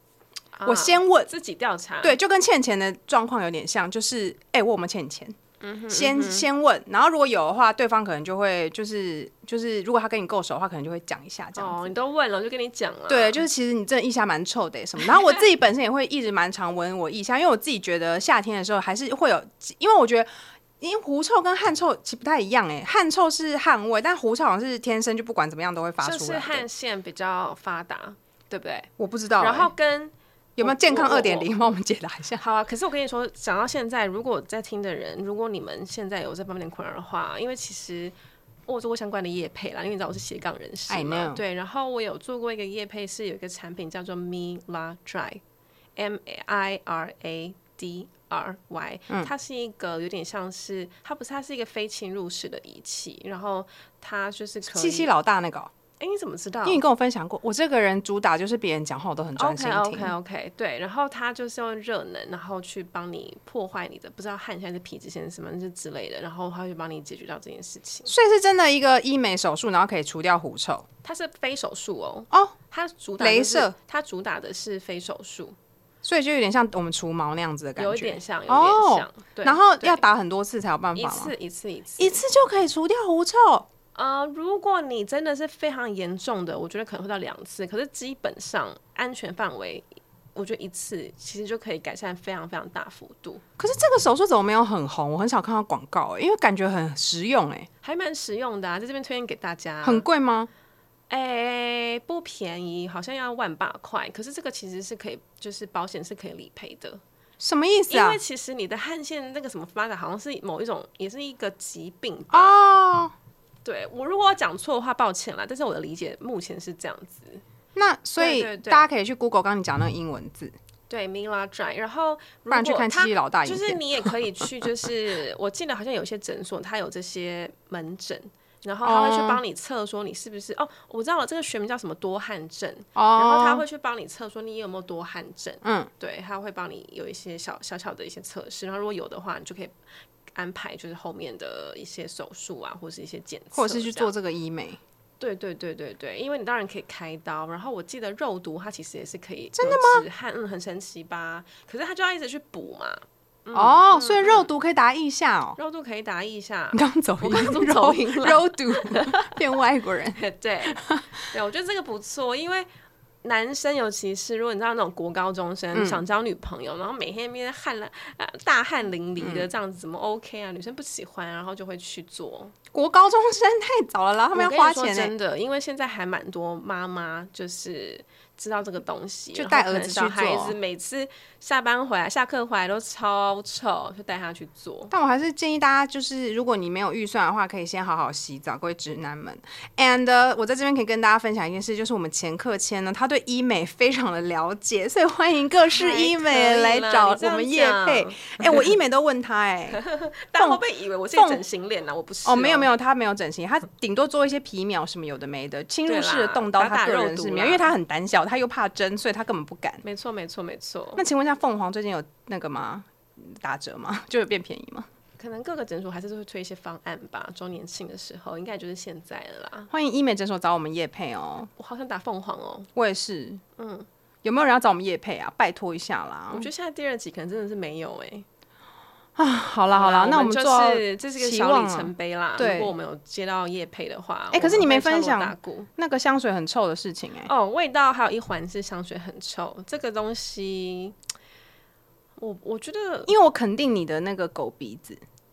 啊我先问，自己调查。对，就跟欠钱的状况有点像，就是哎、我有没有欠你钱？先先问，然后如果有的话，对方可能就会就是就是，如果他跟你够熟的话，可能就会讲一下这样子。哦，你都问了，我就跟你讲了。对，就是其实你真的腋下蛮臭的欸什么。然后我自己本身也会一直蛮常闻我腋下，因为我自己觉得夏天的时候还是会有，因为我觉得。因为狐臭跟汗臭其实不太一样哎、汗臭是汗味，但狐臭好像是天生就不管怎么样都会发出就来的。是汗腺比较发达，对不对？我不知道欸、然后跟有没有健康我二我点零？帮我们解答一下。好啊，可是我跟你说，讲到现在，如果在听的人，如果你们现在有这方面的困扰的话，因为其实我有做过相关的业配啦，因为你知道我是斜杠人士 I 嘛 know 对，然后我有做过一个业配，是有一个产品叫做 Mira 嗯 Dry，M I R A D。R Y，它嗯是一个有点像是，它不是，它是一个非侵入式的仪器，然后它就是可以。七七老大那个哦、哎，你怎么知道？因为你跟我分享过，我这个人主打就是别人讲话我都很专心 OK 听。 OK OK，对，然后它就是用热能，然后去帮你破坏你的不知道汗腺还是皮脂腺什么就之类的，然后它就帮你解决掉这件事情。所以是真的一个医美手术，然后可以除掉狐臭。它是非手术哦，哦，它主打的镭是射，它主打的是非手术，所以就有点像我们除毛那样子的感觉，有一点像，有哦点像，对。然后对要打很多次才有办法一吗？次一次一次一次就可以除掉狐臭，呃，如果你真的是非常严重的，我觉得可能会到两次，可是基本上安全范围，我觉得一次其实就可以改善非常非常大幅度。可是这个手术怎么没有很红？我很少看到广告、欸，因为感觉很实用、欸，还蛮实用的、啊，在这边推荐给大家。很贵吗？哎、不便宜，好像要万把块。可是这个其实是可以，就是保险是可以理赔的，什么意思因啊为？其实你的汗腺那个什么发达，好像是某一种，也是一个疾病吧。哦，对我如果讲错的话，抱歉啦。但是我的理解目前是这样子。那所以对对对大家可以去 Google 刚刚你讲那个英文字，对 m i l a Dry，然后不如然去果看七它七老大影就片。是你也可以去，就是我记得好像有些诊所它有这些门诊。然后他会去哦帮你测，说你是不是哦，我知道了，这个学名叫什么多汗症，然后他哦，会去帮你测，说你有没有多汗症。嗯，对，他会帮你有一些小小小的一些测试，然后如果有的话，你就可以安排就是后面的一些手术啊，或是一些检测，或者是去做。这个医美，对对对对对，因为你当然可以开刀，然后我记得肉毒它其实也是可以真的吗？汗嗯，很神奇吧？可是它就要一直去补嘛，嗯哦，所以肉毒可以打腋下哦。肉毒可以打一下你。刚走嗯我音，刚走肉音了 肉毒变外国人， 对对，我觉得这个不错，因为。男生尤其是如果你知道那种国高中生、嗯想交女朋友，然后每天面汗了、呃、大汗淋漓嗯的这样子，怎么 OK 啊？女生不喜欢，然后就会去做。国高中生太早了啦，他我们要跟花你说钱欸呢、真的，因为现在还蛮多妈妈就是知道这个东西，就然后带可儿能子小去孩做哦子每次下班回来、下课回来都超臭，就带他去做。但我还是建议大家，就是如果你没有预算的话，可以先好好洗澡，各位直男们。And、呃我在这边可以跟大家分享一件事，就是我们前客千呢，他对医美非常的了解，所以欢迎各式医美来找我们叶配配。，哎、我医美都问他、 哎，但会不会以为我是一凤整形脸呢、啊我不是哦，没有没有，有，他没有整形，他顶多做一些皮秒什么有的没的，侵入式对的啦动刀，打打他个人肉毒是没啦有，因为他很胆小，他又怕针，所以他根本不敢。没错没错没错。那请问一下，凤凰最近有那个吗？打折吗？ 就有变便宜吗？可能各个诊所还是会推一些方案吧。周年庆的时候，应该也就是现在了啦。欢迎医美诊所找我们叶配哦。我好想打凤凰哦，我也是，嗯，有没有人要找我们叶配啊？拜托一下 啦我！觉得现在第二集可能真的是没有哎、好啦好啦，那我们就做到。是这是一个期小望里啊程碑啦。对如果我们有接到叶配的话，哎可是你我们没会分敲锣打享鼓那个香水很臭的事情哎、哦。味道还有一环是香水很臭，这个东西，我我觉得因为我肯定你的那个狗鼻子，